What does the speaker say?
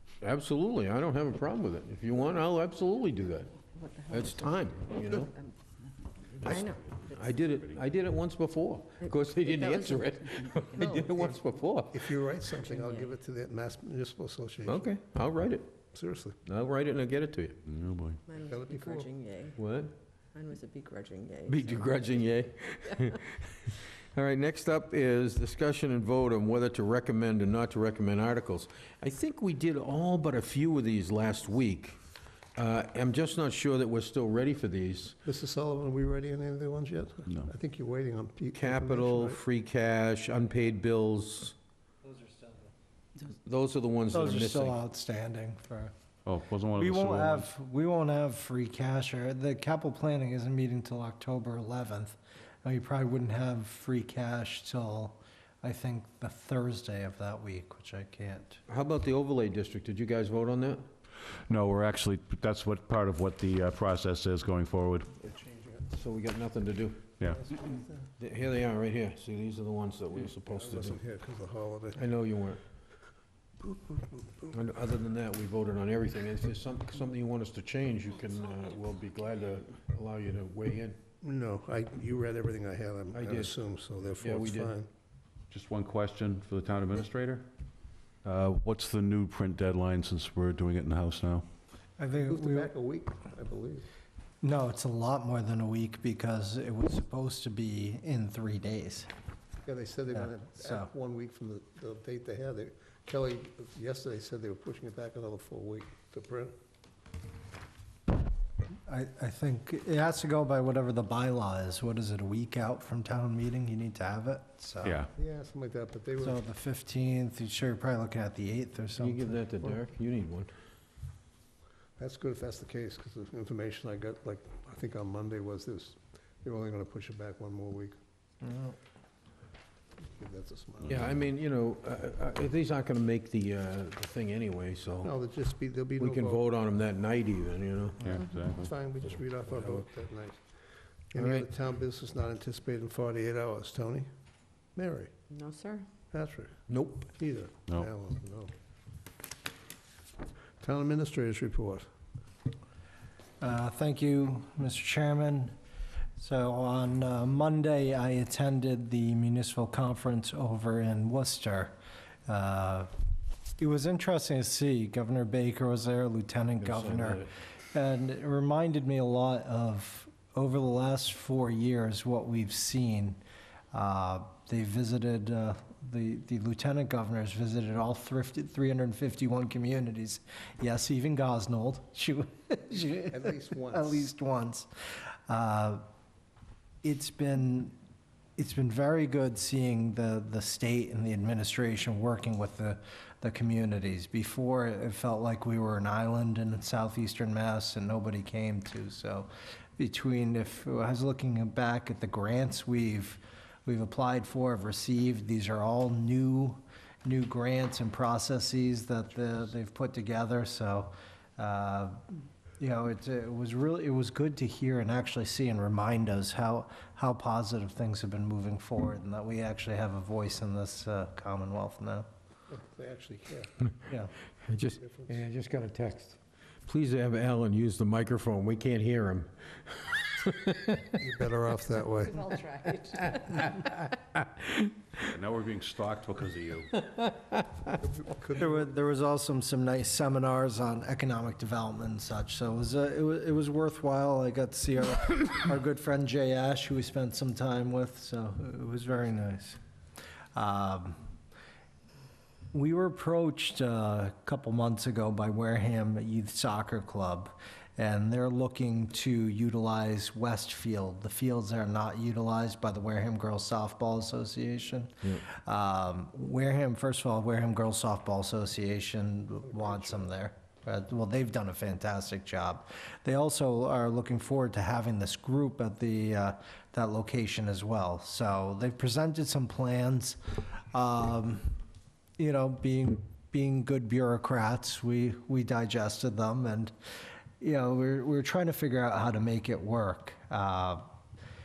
Absolutely, I don't have a problem with it. If you want, I'll absolutely do that. What the hell? That's time, you know? I know. I did it, I did it once before. Of course, they didn't answer it. I did it once before. If you write something, I'll give it to the Mass Municipal Association, Okay, I'll write it. seriously. I'll write it and I'll get it to you. Oh, boy. Mine Tell was a it before. begrudging yay. What? Mine was a begrudging yay. Be so- begrudging, yay. All right, next up is discussion and vote on whether to recommend or not to recommend articles. I think we did all but a few of these last week. Uh, I'm just not sure that we're still ready for these. Mr. Sullivan, are we ready on any of the ones yet? No. I think you're waiting on. Pete. Capital, information, free cash, unpaid bills. Those are the ones that are Those are still missing. outstanding for, Oh, wasn't one of the we sewer won't ones? have, we won't have free cash, or the capital planning isn't meeting till October 11th. And we probably wouldn't have free cash till, I think, the Thursday of that week, which I can't. How about the overlay district? Did you guys vote on that? No, we're actually, that's what, part of what the uh, process is going forward. right? So we got nothing to do. Yeah. Th- Here they are, right here. See, these are the ones that we were I supposed to do. wasn't here because of the holiday. I know you weren't. And Other than that, we voted on everything. If there's some- something you want us to change, you can, uh, we'll be glad to allow you to weigh in. No, I, you read everything I had, I'm- I I did. assume, so Yeah, therefore we it's did. fine. Just one question for the town administrator. Uh, What's the new print deadline since we're doing it in-house now? I think, Moved we it back a week, I believe. no, it's a lot more than a week, because it was supposed to be in three days. Yeah, they said they Yeah, wanted so- act one week from the- the date they had. They- Kelly uh, yesterday said they were pushing it back another full week to print. I, I think it has to go by whatever the bylaw is. What is it, a week out from town meeting? You need to have it, so. Yeah. Yeah, something like that, but they So were, the 15th, you sure, you're probably looking at the 8th or Can you give something. that to Derek? You need one. that's good if that's the case, because the information I got, like, I think on Monday was this, they were only going to push it back one more week. Yeah. Give that to Smiley. Yeah, I mean, you know, uh, uh, these aren't going to make the uh, the thing anyway, so No, there'll just be, there'll be no we vote. can vote on them that night even, you know? Yeah, Mm-hmm. It's exactly. fine, we just read off our vote that night. All Any right. other town business not anticipated in 48 hours? Tony? Mary? No, sir. Patrick? Nope. Peter? No. Alan? No. Town administrators report. Uh, Thank you, Mr. Chairman. So on uh, Monday, I attended the municipal conference over in Worcester. Uh, It was interesting to see Governor Baker was there, Lieutenant Governor. And it reminded me a lot of, over the last four years, what we've seen. Uh, They visited, uh, the the lieutenant governors visited all thrifted, 351 communities. Yes, even Gosnold. She wa- she- At least once. at least once. Uh, It's been, it's been very good seeing the, the state and the administration working with the, the communities. Before, it felt like we were an island in southeastern Mass and nobody came to, so between, if, I was looking back at the grants we've, we've applied for, have received, these are all new, new grants and processes that the- they've put together, so, uh, you know, it, it was really, it was good to hear and actually see and remind us how, how positive things have been moving forward and that we actually have a voice in this uh, Commonwealth now. They actually care. Yeah. I just, Difference. yeah, I just got a text. Please have Alan use the microphone, we can't hear him. You're better off that way. We've all tried. Now we're being stalked because of you. Could There were, there was also some nice seminars on economic development and such, so it was, uh, it was, it was worthwhile. I got to see our, our good friend Jay Ash, who we spent some time with, so it was very nice. Um, We were approached uh, a couple months ago by Wareham Youth Soccer Club, and they're looking to utilize Westfield, the fields that are not utilized by the Wareham Girls Softball Association. Um, Wareham, first of all, Wareham Girls Softball Association wants them there. Uh, Well, they've done a fantastic job. They also are looking forward to having this group at the, uh, that location as well. So they've presented some plans. Um, you know, being being good bureaucrats, we we digested them, and you know, we're we're trying to figure out how to make it work. Uh,